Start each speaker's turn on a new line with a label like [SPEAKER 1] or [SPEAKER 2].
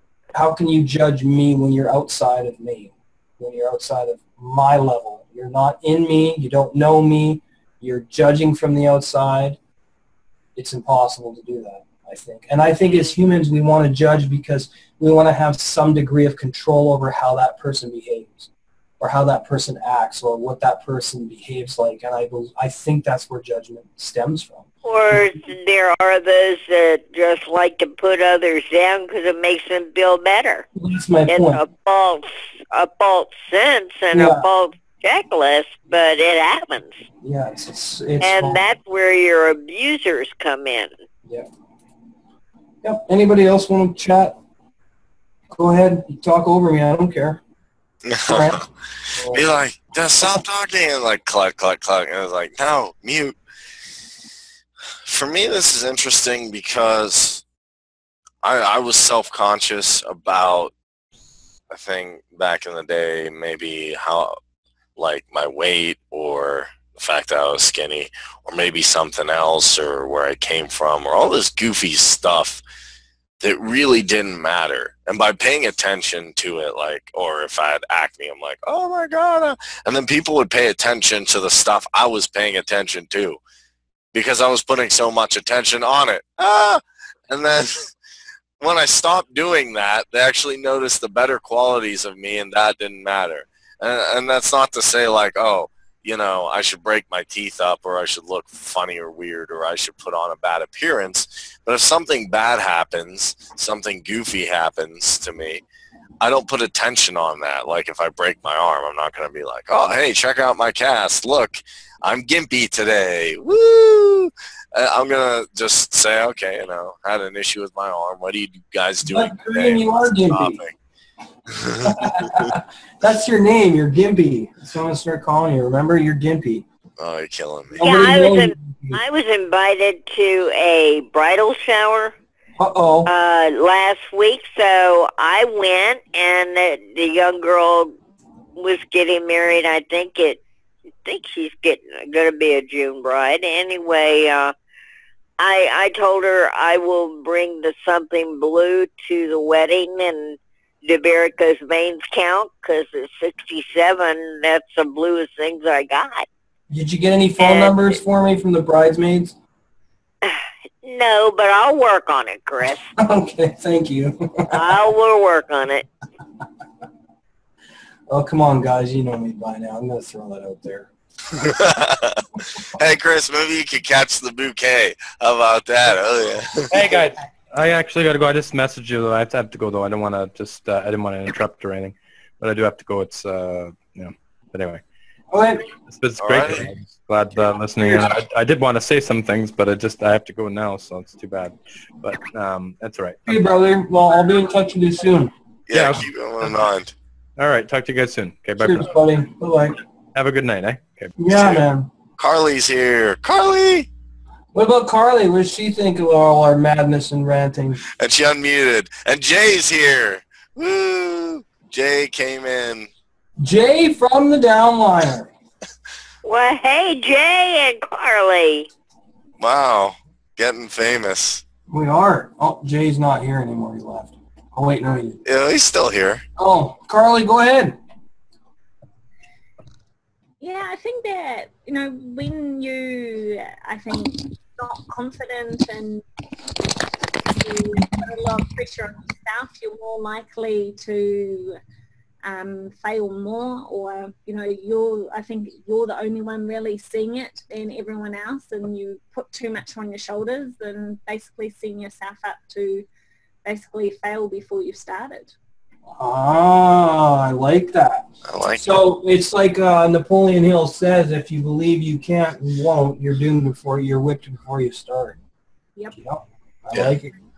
[SPEAKER 1] How can you judge me when you're outside of me? When you're outside of my level, you're not in me. You don't know me. You're judging from the outside. It's impossible to do that. I think. And I think as humans, we want to judge because we want to have some degree of control over how that person behaves or how that person acts or what that person behaves like. And I, I think that's where judgment stems from.
[SPEAKER 2] Or there are those that just like to put others down because it makes them feel better.
[SPEAKER 1] That's my
[SPEAKER 2] it's
[SPEAKER 1] point.
[SPEAKER 2] a false, a false sense and
[SPEAKER 1] Yeah.
[SPEAKER 2] a false checklist, but it happens.
[SPEAKER 1] Yeah, it's, it's, it's
[SPEAKER 2] and that's where your abusers come in.
[SPEAKER 1] Yeah. Yep. Anybody else want to chat? Go ahead. Talk over me. I don't care.
[SPEAKER 3] Be like, just stop talking, and like cluck, cluck, cluck. And I was like, no, mute. For me, this is interesting because I, I was self-conscious about, I think back in the day, maybe how, like my weight or the fact that I was skinny or maybe something else or where I came from or all this goofy stuff that really didn't matter. And by paying attention to it, like, or if I had acne, I'm like, oh my God. uh," And then people would pay attention to the stuff I was paying attention to because I was putting so much attention on it. Ah! And then when I stopped doing that, they actually noticed the better qualities of me and that didn't matter. And, and that's not to say like, oh, you know, I should break my teeth up or I should look funny or weird or I should put on a bad appearance. But if something bad happens, something goofy happens to me, I don't put attention on that. Like if I break my arm, I'm not going to be like, oh, hey, check out my cast. Look, I'm gimpy today. Woo! Uh, I'm going to just say, okay, you know, had an issue with my arm. What are you guys doing
[SPEAKER 1] But,
[SPEAKER 3] today?
[SPEAKER 1] You are gimpy.
[SPEAKER 3] Topic?
[SPEAKER 1] That's your name. You're Gimpy. So I'm gonna start calling you. Remember, you're Gimpy.
[SPEAKER 3] oh, you're killing me.
[SPEAKER 2] Yeah,
[SPEAKER 1] Nobody
[SPEAKER 2] I was in- I was invited to a bridal shower
[SPEAKER 1] Uh oh.
[SPEAKER 2] uh, last week, so I went, and the, the young girl was getting married. I think it, I think she's getting going to be a June bride. Anyway, uh, I I told her I will bring the something blue to the wedding, and Do varicose veins count because at 67, that's the bluest things I got.
[SPEAKER 1] Did you get any phone
[SPEAKER 2] and-
[SPEAKER 1] numbers for me from the bridesmaids?
[SPEAKER 2] No, but I'll work on it, Chris.
[SPEAKER 1] okay, thank you.
[SPEAKER 2] I will work on it.
[SPEAKER 1] oh, come on, guys. You know me by now. I'm gonna throw that out there.
[SPEAKER 3] hey, Chris, maybe you could catch the bouquet. How about that? Oh, yeah.
[SPEAKER 4] Hey guys, I actually got to go. I just messaged you. I have to, have to go though. I don't want to just. Uh, I didn't want to interrupt or anything, but I do have to go. It's uh, you know. But anyway,
[SPEAKER 1] Go ahead.
[SPEAKER 4] it's, it's great.
[SPEAKER 3] Alright.
[SPEAKER 4] I'm glad uh, listening. I, I did want to say some things, but I just I have to go now, so it's too bad. But um, that's all right.
[SPEAKER 1] Hey, brother. Well, I'll be in touch with you soon.
[SPEAKER 3] Yeah,
[SPEAKER 4] Yeah.
[SPEAKER 3] keep it in mind.
[SPEAKER 4] All right. Talk to you guys soon. Okay. Bye. for
[SPEAKER 1] Cheers, buddy. Bye-bye.
[SPEAKER 4] Have a good night, eh? Okay.
[SPEAKER 1] Yeah, man.
[SPEAKER 3] Carly's here. Carly!
[SPEAKER 1] What about Carly? What does she think of all our madness and ranting?
[SPEAKER 3] And she unmuted. And Jay's here. Woo! Jay came in.
[SPEAKER 1] Jay from the downliner.
[SPEAKER 2] Well, hey, Jay and Carly.
[SPEAKER 3] Wow. Getting famous.
[SPEAKER 1] We are. Oh, Jay's not here anymore. He left. Oh, wait, no, he
[SPEAKER 3] Yeah, he's still here.
[SPEAKER 1] Oh, Carly, go ahead.
[SPEAKER 5] Yeah, I think that, you know, when you, I think, not confident and you put a lot of pressure on yourself, you're more likely to um, fail more or, you know, you're, I think you're the only one really seeing it than everyone else and you put too much on your shoulders and basically setting yourself up to basically fail before you've started.
[SPEAKER 1] Ah, I like that.
[SPEAKER 3] I like
[SPEAKER 1] So it's like uh, Napoleon Hill says, if you believe you can't and won't, you're doomed before you're whipped before you start.
[SPEAKER 5] Yep.
[SPEAKER 1] Yep. I
[SPEAKER 3] Yeah.
[SPEAKER 1] like it.